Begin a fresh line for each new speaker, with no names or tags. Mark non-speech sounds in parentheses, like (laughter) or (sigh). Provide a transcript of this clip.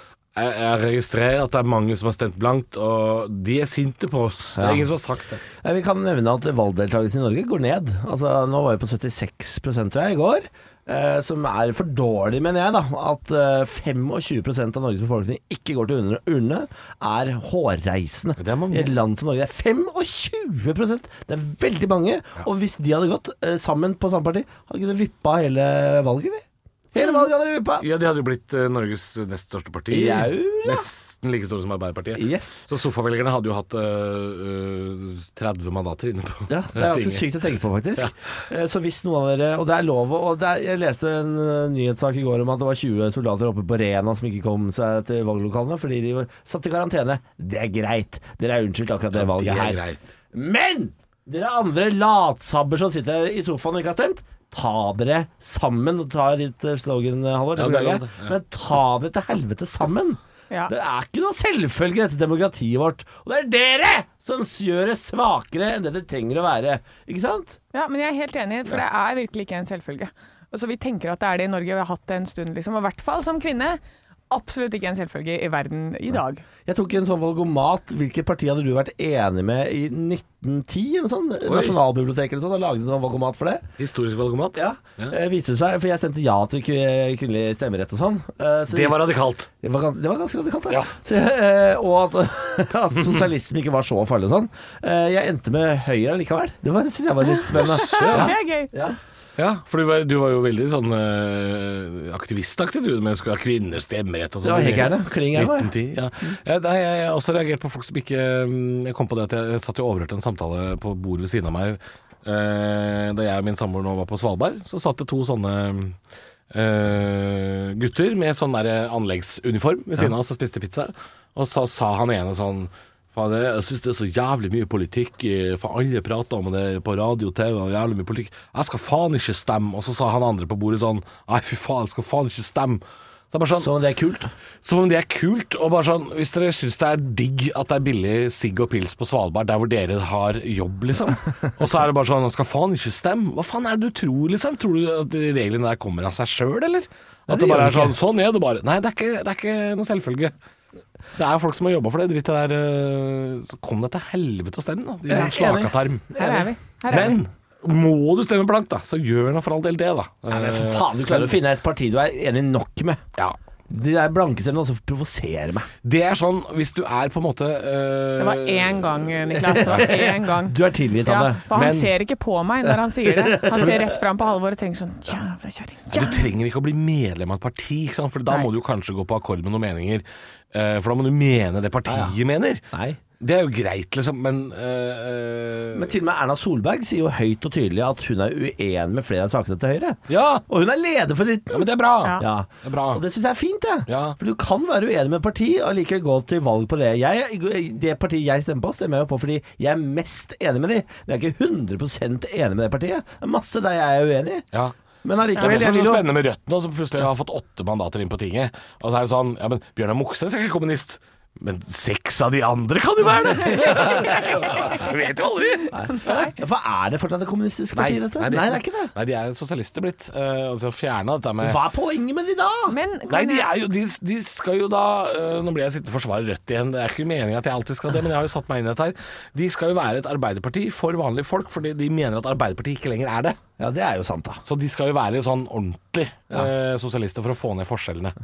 jeg, jeg registrerer at det er mange som har stemt blankt, og de er sinte på oss. Det er
Ja.
ingen som har sagt det.
Ja, Vi kan nevne at valgdeltakelsen i Norge går ned. Altså, nå var vi på 76 tror jeg, i går. Eh, som er for dårlig, mener jeg, da. At eh, 25 av Norges befolkning ikke går til urne- urne, er hårreisende.
Det er mange.
I et land som Norge. Det er 25 Det er veldig mange. Og hvis de hadde gått eh, sammen på samme parti, hadde vi kunnet vippa hele valget, vi. Hele valget hadde vi vippa.
Ja, de hadde jo blitt eh, Norges nest største parti.
Jau, ja.
Nesten like store som Arbeiderpartiet.
Yes.
Så sofavelgerne hadde jo hatt eh, eh, 30 mandater inne på
Ja, det er altså
(laughs)
ganske
tinget.
sykt å tenke på, faktisk. Eh, Så hvis noen av dere Og det er lov å og det er, Jeg leste en eh, nyhetssak i går om at det var 20 soldater oppe på Rena som ikke kom seg til valglokalene fordi de var satt i karantene. Det er greit. Dere er unnskyldt akkurat det valget
er
her.
greit.
Men dere andre latsabber som sitter i sofaen og ikke har stemt, ta dere sammen. Og ta ditt eh, slogan, eh, Halvor. det
Ja, det er
beklager
lov,
jeg.
det. Ja.
Men ta dere til helvete sammen.
Ja.
Det er ikke noe selvfølge, dette demokratiet vårt. Og det er dere som gjør det svakere enn det det trenger å være. Ikke sant?
Ja, men jeg er helt enig, for det er virkelig ikke en selvfølge. Og så Vi tenker at det er det i Norge, og vi har hatt det en stund, liksom. Og i hvert fall som kvinne. Absolutt ikke en selvfølge i verden i dag.
Jeg tok en sånn valgomat. Hvilket parti hadde du vært enig med i 19 1910 eller noe sånt. Nasjonalbiblioteket eller sånt har laget en sånn valgomat for det.
Historisk valgomat?
Ja, eh, viste det seg, for jeg stemte ja til kvi- kvinnelig stemmerett og sånn. eh, så
Det var radikalt.
det var, gans- det var ganske radikalt, da.
Ja.
Så, eh, og at, (laughs) at sosialisme ikke var så farlig og sånn. Eh, jeg endte med Høyre likevel. Det var- synes jeg var litt spennende.
Det
Ja.
er gøy.
Ja.
Ja, for du var, du var jo veldig sånn eh, aktivistaktig, du, med å skulle ha kvinners stemmerett og
Det
sånn.
var helt gærne. Kling gærne, var jeg.
1910, ja. Ja, nei, jeg har også reagert på folk som ikke mm, Jeg kom på det at jeg satt og overhørte en samtale på bordet ved siden av meg eh, da jeg og min samboer nå var på Svalbard. Så satt det to sånne eh, gutter med sånn der anleggsuniform ved siden av oss og spiste pizza. Og så sa han ene sånn Faen, jeg jeg syns det er så jævlig mye politikk. eh, For alle prater om det på radio, TV og jævlig mye politikk. Jeg skal faen ikke stemme. Og så sa han andre på bordet sånn Nei, fy faen, jeg skal faen ikke stemme. Så jeg bare sånn,
Så det er kult.
som om det er kult. Og bare sånn, Hvis dere syns det er digg at det er billig sigg og pils på Svalbard, der hvor dere har jobb,
(laughs)
liksom. Og så er det bare sånn Skal faen ikke stemme? Hva faen er det du tror, liksom? Tror du at de reglene der kommer av seg sjøl, eller? At
det
det
gjør
bare er
det
sånn Sånn er det bare. Nei, det er ikke, det er ikke noe selvfølge. Det er folk som har jobba for det drittet der. øh, Så kom deg til helvete og stem, da.
Jeg
Din
er
slakatarm.
Her er vi. Her er vi.
Men må du stemme blankt, da, så gjør nå for all del det, da. Eh,
Men for faen, du klarer å finne et parti du er enig nok med.
Ja.
De der blankestemmene også provoserer meg.
Det er sånn hvis du er på en måte øh,
Det var én gang, Niklas. Det var
(laughs)
én gang.
Du er tilgitt,
Ja,
Anne.
for han
Men-
ser ikke på meg når han sier det.
(laughs)
Han ser rett fram på Halvor og tenker sånn Jævla kjerring.
Du trenger ikke å bli medlem av et parti, ikke sant? for da
Nei.
må du jo kanskje gå på akkord med noen meninger. eh, For da må du mene det partiet mener.
Nei.
Det er jo greit, liksom, men eh,
Men til og med Erna Solberg sier jo høyt og tydelig at hun er uenig med flere av sakene til Høyre.
ja,
Og hun er leder for
ja,
dritten.
men det er bra.
Ja.
Ja.
Det er bra.
Og det syns jeg er fint, jeg.
Ja.
For du kan være uenig med et parti og likevel gå til valg på det. Jeg, det partiet jeg stemmer på, stemmer jeg jo på fordi jeg er mest enig med de. Men jeg er ikke 100 enig med det partiet. Det er masse der jeg er uenig. i.
Ja.
Men
Det er
allikevel,
det
jeg
som er
vil
så
jo
spennende med Rødt nå, som plutselig har fått åtte mandater inn på tinget. Og så er det sånn Ja, men Bjørnar Moxnes er ikke kommunist. Men seks av de andre kan jo
(laughs)
være det! Du vet jo aldri.
Ja, For er det fortsatt et kommunistisk parti, dette? Nei, det er ikke det.
Nei, de er sosialister blitt. eh, Og så fjerna dette med
Hva er poenget med de da?
Men eh,
Nei,
kan
de,
jeg
er jo, de, de skal jo da øh, Nå ble jeg sittende og forsvare Rødt igjen. Det er ikke meningen at jeg alltid skal det, men jeg har jo satt meg inn i dette her. De skal jo være et arbeiderparti for vanlige folk, fordi de mener at Arbeiderpartiet ikke lenger er det.
Ja, det er jo sant, da.
Så de skal jo være sånn ordentlig øh, sosialister for å få ned forskjellene.